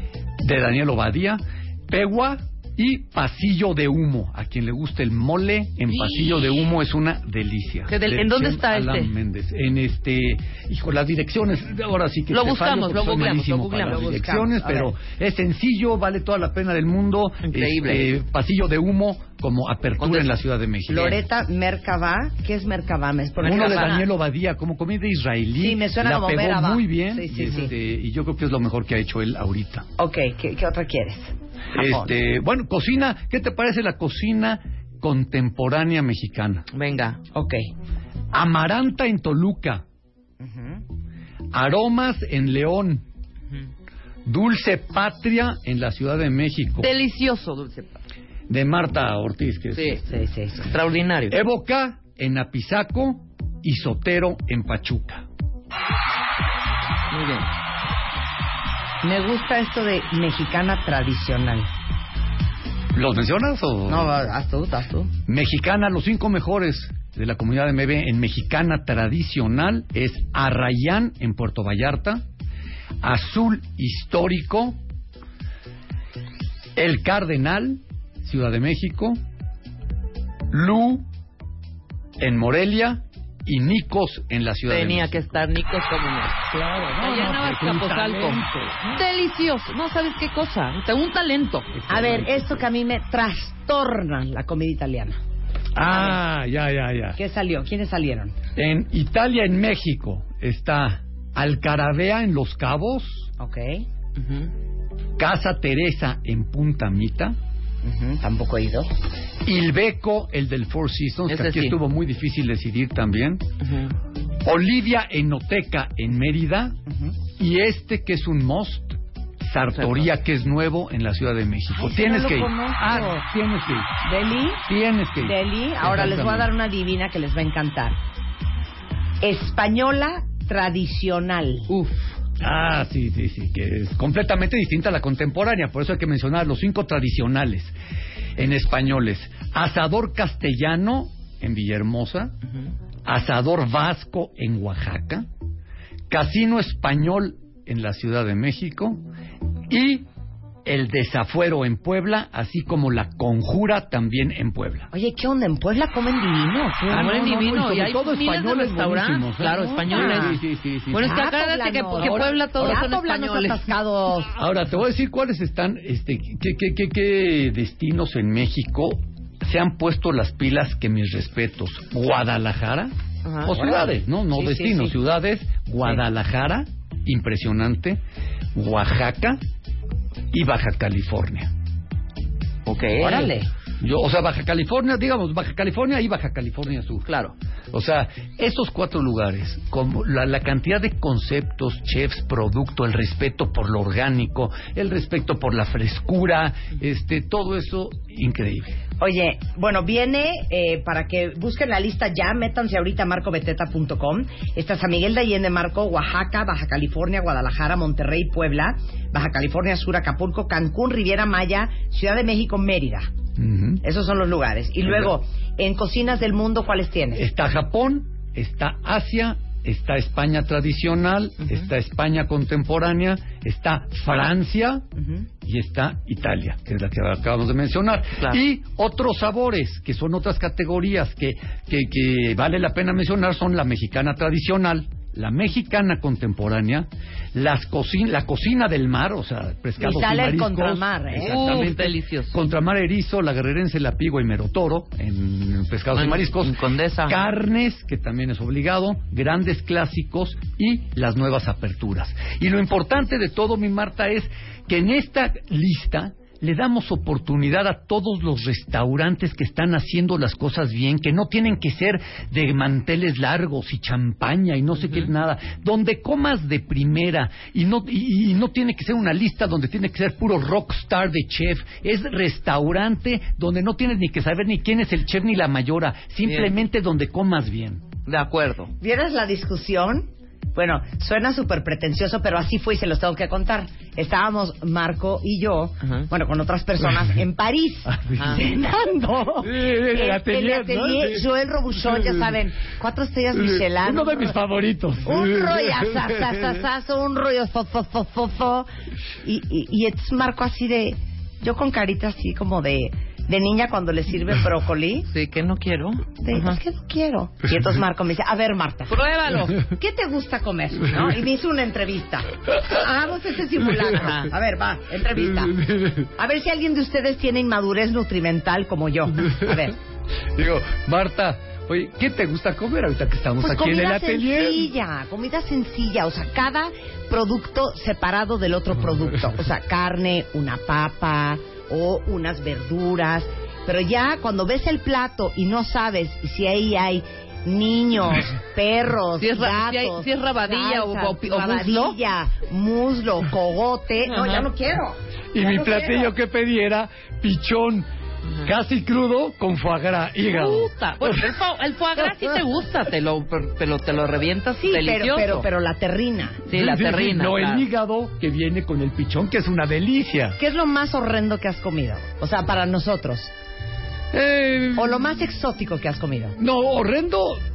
de Daniel Obadía, Pegua y Pasillo de Humo. A quien le guste el mole en Sí. Pasillo de Humo es una delicia. ¿Qué del- De en dónde Chef está Alan este? Méndez. En este, hijo, las direcciones, ahora sí que Lo te buscamos, fallo porque lo soy googleamos, malísimo lo para googleamos, las lo direcciones, pero buscamos. es sencillo, vale toda la pena del mundo. Increíble. Este, Pasillo de Humo como apertura Con en la des- Ciudad de México. Loreta Mercabá, ¿qué es Mercabá? Me es por Uno de Mercabá. Daniel Obadía, como comida israelí. Sí, me suena la como pegó Merabá. muy bien. Sí, sí, y, sí. este, y yo creo que es lo mejor que ha hecho él ahorita. Ok, ¿qué, qué otra quieres? Japón. Este, bueno, cocina, ¿qué te parece la cocina contemporánea mexicana? Venga. Ok. Amaranta en Toluca, Ujú. aromas en León, Dulce Patria en la Ciudad de México, Delicioso, dulce. patria. de Marta Ortiz. Que es- Sí, Sí, sí, sí. extraordinario. Éboca en Apizaco y Sotero en Pachuca. Muy bien. Me gusta esto de mexicana tradicional. ¿Los mencionas o...? No, va, haz tú, haz tú. Mexicana, los cinco mejores de la comunidad MB en mexicana tradicional es Arrayán en Puerto Vallarta, Azul Histórico, El Cardenal, Ciudad de México, Lu en Morelia y Nicos en la Ciudad Tenía de que México. estar Nicos como no. Claro, Allá en pues, Azcapotzalco. Delicioso. No sabes qué cosa. O sea, Un talento. A ver, esto que a mí me trastorna la comida italiana. Ah, ya, ya, ya. ¿Qué salió? ¿Quiénes salieron? En Italia, en México, está Alcaravea en Los Cabos, Ok. Ujú. Casa Teresa en Punta Mita, Ujú, Tampoco he ido. Ilbeco, el del Four Seasons, que Ese aquí sí. estuvo muy difícil decidir también, Ujú. Olivia Enoteca en Mérida, y este que es un most, Sartoría, que es nuevo en la Ciudad de México. Ay, sí, tienes no lo que ir. conozco. Ah, tienes que ir. Delhi, Tienes que ir. Delhi. Ahora les voy a dar una divina que les va a encantar. Española tradicional. Uf. Ah, sí, sí, sí, que es completamente distinta a la contemporánea, por eso hay que mencionar los cinco tradicionales en españoles. Asador castellano en Villahermosa, Asador Vasco en Oaxaca, Casino Español en la Ciudad de México y El Desafuero en Puebla, así como La Conjura también en Puebla. Oye, ¿qué onda? ¿En Puebla comen divino? ¿Qué onda? Ah, no, Amor no, no, y divino, sobre y hay todo miles de españoles restaurantes, buenísimos, ¿eh? claro, españoles. Sí, sí, sí, sí, Bueno, es que Ah, acuérdate que, poblano. que Puebla todos Ya son poblanos españoles. atascados. Ahora, te voy a decir cuáles están, este, qué, qué- qué- qué destinos en México se han puesto las pilas que mis respetos. Guadalajara, Ajá. o ciudades, ¿no? No Sí, sí, destinos, sí. ciudades. Guadalajara, impresionante. Oaxaca y Baja California. Ok. Órale. Yo, o sea, Baja California, digamos, Baja California y Baja California Sur. Claro. O sea, esos cuatro lugares, como la, la cantidad de conceptos, chefs, producto, el respeto por lo orgánico, el respeto por la frescura, este, todo eso increíble. Oye, bueno, viene eh, para que busquen la lista ya, métanse ahorita a marcobeteta.com. Está San Miguel de Allende, Marco, Oaxaca, Baja California, Guadalajara, Monterrey, Puebla, Baja California Sur, Acapulco, Cancún, Riviera Maya, Ciudad de México, Mérida. Ujú. Esos son los lugares. Y luego, en Cocinas del Mundo, ¿cuáles tienes? Está Japón, está Asia, está España tradicional, está España contemporánea, está Francia, Ujú. y está Italia, que es la que acabamos de mencionar. Claro. Y otros sabores, que son otras categorías que, que, que vale la pena mencionar, son la mexicana tradicional, la mexicana contemporánea, las cocin- la cocina del mar, o sea, pescados Italia y en mariscos. contramar, ¿eh? Exactamente. Uf, delicioso. Contramar erizo, la guerrerense, la pigua y merotoro, en pescados y En- mariscos. en Condesa. Carnes, que también es obligado, grandes clásicos y las nuevas aperturas. Y lo importante de todo, mi Marta, es que en esta lista le damos oportunidad a todos los restaurantes que están haciendo las cosas bien, que no tienen que ser de manteles largos y champaña y no sé qué nada, donde comas de primera y no y, y no tiene que ser una lista donde tiene que ser puro rockstar de chef, es restaurante donde no tienes ni que saber ni quién es el chef ni la mayora, simplemente donde comas bien. De acuerdo. ¿Vieras la discusión? Bueno, suena súper pretencioso, pero así fue y se los tengo que contar. Estábamos Marco y yo, Ajá. bueno, con otras personas en París, Ah. cenando. Sí, el En- en atelier, el atelier ¿no? Sí. Joel Robuchon, ya saben, cuatro estrellas Michelin. Uno de mis favoritos. Un rollo, un rollo, fo, fo, fo, fo, fo. Y, y, y es Marco así de, yo con carita así como de, de niña cuando le sirve brócoli. Sí, que no quiero. De, Ajá. es que no quiero. Y entonces Marco me dice, a ver Marta, Pruébalo. ¿Qué te gusta comer? ¿No? Y me hizo una entrevista. Hagamos este simulacro. A ver, va, entrevista. A ver si alguien de ustedes tiene inmadurez nutrimental como yo. A ver. Digo, Marta, oye, ¿qué te gusta comer ahorita que estamos Pues aquí en el comida atelier? sencilla, comida sencilla, o sea, cada producto separado del otro producto, o sea, carne, una papa o unas verduras, pero ya cuando ves el plato y no sabes si ahí hay niños, perros, Si es gatos. ra- si hay- si es rabadilla o- o- o rabadilla, muslo, cogote. No, ya no quiero. Y Ya mi no platillo quiero. que pedí era pichón casi crudo con foie gras, hígado. gusta. Bueno, el, fo- el foie gras sí te gusta, te lo, te lo, te lo revientas Sí, pero, delicioso. pero, pero la terrina. Sí, la Sí, sí, sí, terrina. no claro. el hígado que viene con el pichón, que es una delicia. ¿Qué es lo más horrendo que has comido? O sea, para nosotros. Eh, O lo más exótico que has comido. No, horrendo.